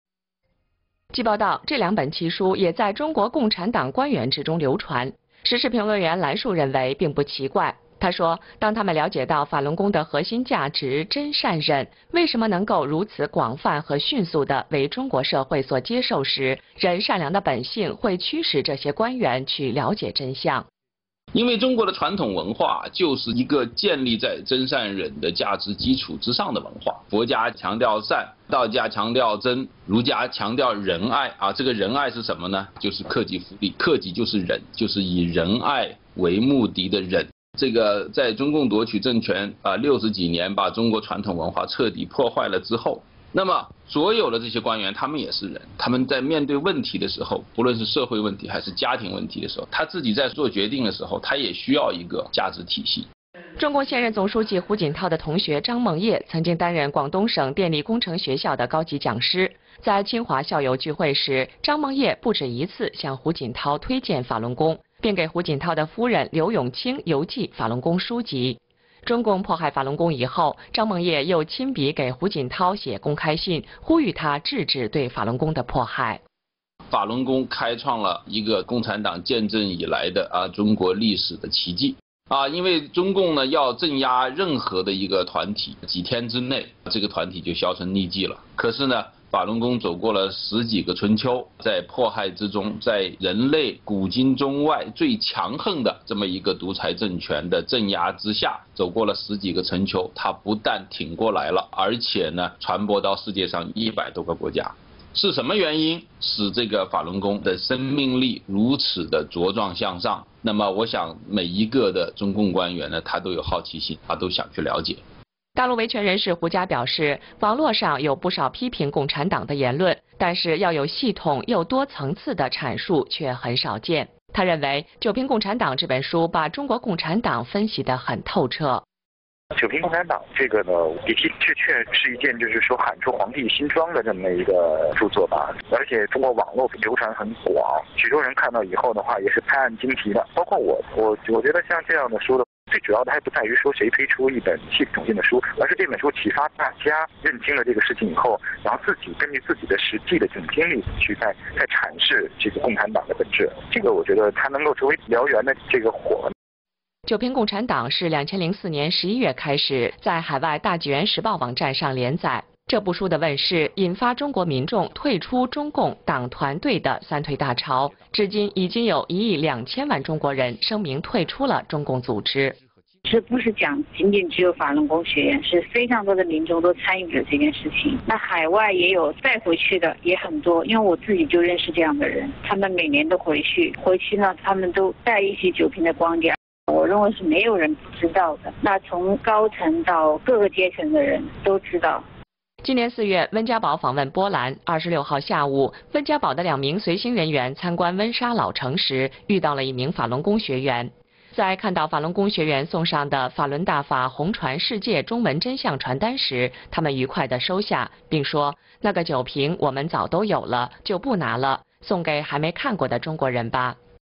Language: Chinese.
据报道，这两本奇书也在中国共产党官员之中流传。时事评论员兰树认为，并不奇怪。他说：“当他们了解到法轮功的核心价值真善忍为什么能够如此广泛和迅速地为中国社会所接受时，人善良的本性会驱使这些官员去了解真相。”因为中国的传统文化就是一个建立在真善忍的价值基础之上的文化。佛家强调善，道家强调真，儒家强调仁爱啊。这个仁爱是什么呢？就是克己复礼，克己就是忍，就是以仁爱为目的的忍。这个在中共夺取政权啊六十几年，把中国传统文化彻底破坏了之后。那么，所有的这些官员，他们也是人，他们在面对问题的时候，不论是社会问题还是家庭问题的时候，他自己在做决定的时候，他也需要一个价值体系。中共现任总书记胡锦涛的同学张梦叶曾经担任广东省电力工程学校的高级讲师，在清华校友聚会时，张梦叶不止一次向胡锦涛推荐法轮功，并给胡锦涛的夫人刘永清邮寄法轮功书籍。中共迫害法轮功以后，张梦叶又亲笔给胡锦涛写公开信，呼吁他制止对法轮功的迫害。法轮功开创了一个共产党建政以来的啊中国历史的奇迹啊！因为中共呢要镇压任何的一个团体，几天之内这个团体就销声匿迹了。可是呢。法轮功走过了十几个春秋，在迫害之中，在人类古今中外最强横的这么一个独裁政权的镇压之下，走过了十几个春秋，它不但挺过来了，而且呢，传播到世界上一百多个国家。是什么原因使这个法轮功的生命力如此的茁壮向上？那么，我想每一个的中共官员呢，他都有好奇心，他都想去了解。大陆维权人士胡佳表示，网络上有不少批评共产党的言论，但是要有系统又多层次的阐述却很少见。他认为，《九评共产党》这本书把中国共产党分析得很透彻。《九评共产党》这个呢，的的确确是一件就是说喊出皇帝新装的这么一个著作吧，而且通过网络流传很广，许多人看到以后的话也是拍案惊奇的，包括我，我我觉得像这样的书的。最主要的还不在于说谁推出一本系统性的书，而是这本书启发大家认清了这个事情以后，然后自己根据自己的实际的这种经历去再再阐释这个共产党的本质。这个我觉得它能够成为燎原的这个火。九篇共产党是两千零四年十一月开始在海外大纪元时报网站上连载。这部书的问世，引发中国民众退出中共党团队的三退大潮。至今已经有一亿两千万中国人声明退出了中共组织。这不是讲仅仅只有法轮功学员，是非常多的民众都参与了这件事情。那海外也有再回去的也很多，因为我自己就认识这样的人，他们每年都回去，回去呢他们都带一些酒瓶的光点。我认为是没有人不知道的。那从高层到各个阶层的人都知道。今年四月，温家宝访问波兰。二十六号下午，温家宝的两名随行人员参观温莎老城时，遇到了一名法轮功学员。在看到法轮功学员送上的“法轮大法，红传世界”中文真相传单时，他们愉快地收下，并说：“那个酒瓶我们早都有了，就不拿了，送给还没看过的中国人吧。”